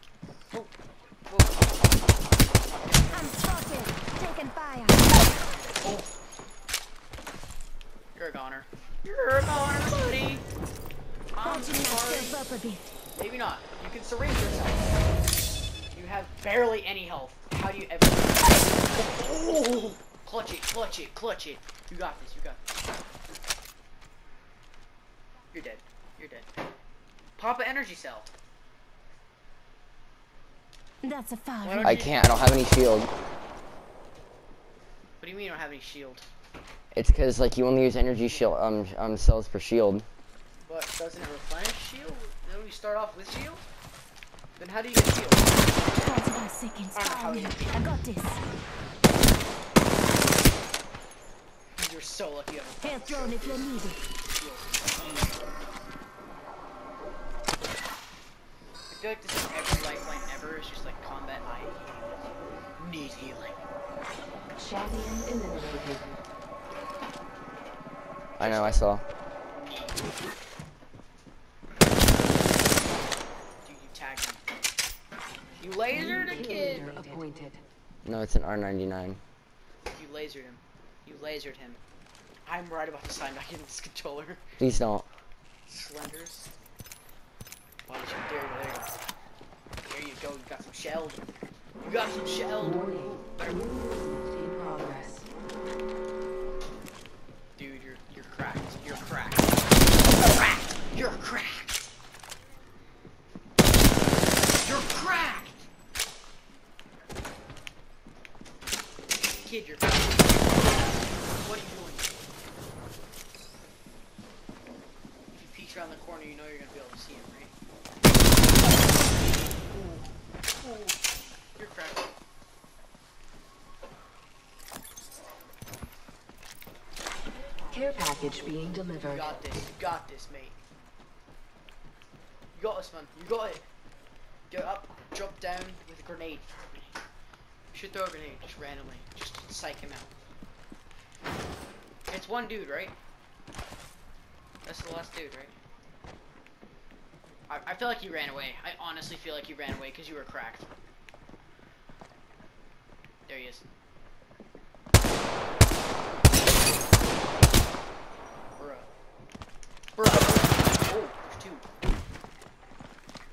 Oh. Whoa. I'm spotted. Taking fire. You're a goner. You're a goner, buddy. I'm Patching sorry. myself up a bit. Maybe not. You can syringe yourself. You have barely any health. How do you ever? Oh! Clutch it, clutch it, clutch it. You got this. You got this. You're dead. You're dead. Pop an energy cell. That's a Why I you- can't, I don't have any shield. What do you mean you don't have any shield? It's because, like, you only use energy shield, um, um, cells per shield. But doesn't it replenish shield? Don't you start off with shield? Then how do you get shield? 45 seconds. I don't know how Follow you me. do I got this. You're so lucky you have Health drone if you need it. I feel like this is every lifeline ever. It's just like combat. I need healing. Champion eliminated. I know, I saw. Dude, you tagged him. You lasered a Kill kid. Leader. No, it's an R99. You lasered him. You lasered him. I'm right about to sign back into this controller. Please don't. Slenders. Why don't you dare? There you go. There you go. You got some shelled. You got some shelled. In progress. Dude, you're you're cracked. You're cracked. You're cracked. You're cracked. You're cracked. Kid, you're. What are you doing? If you peek around the corner, you know you're gonna be able to see him, right? Ooh. Ooh. You're cracked. Care package being You delivered. got this. You got this, mate. You got this, man. You got it. Get up, jump down with a grenade. Should throw a grenade just randomly, just to psych him out. It's one dude, right? That's the last dude, right? I, I feel like you ran away. I honestly feel like you ran away because you were cracked. There he is. Bruh. Bruh. Oh, there's two.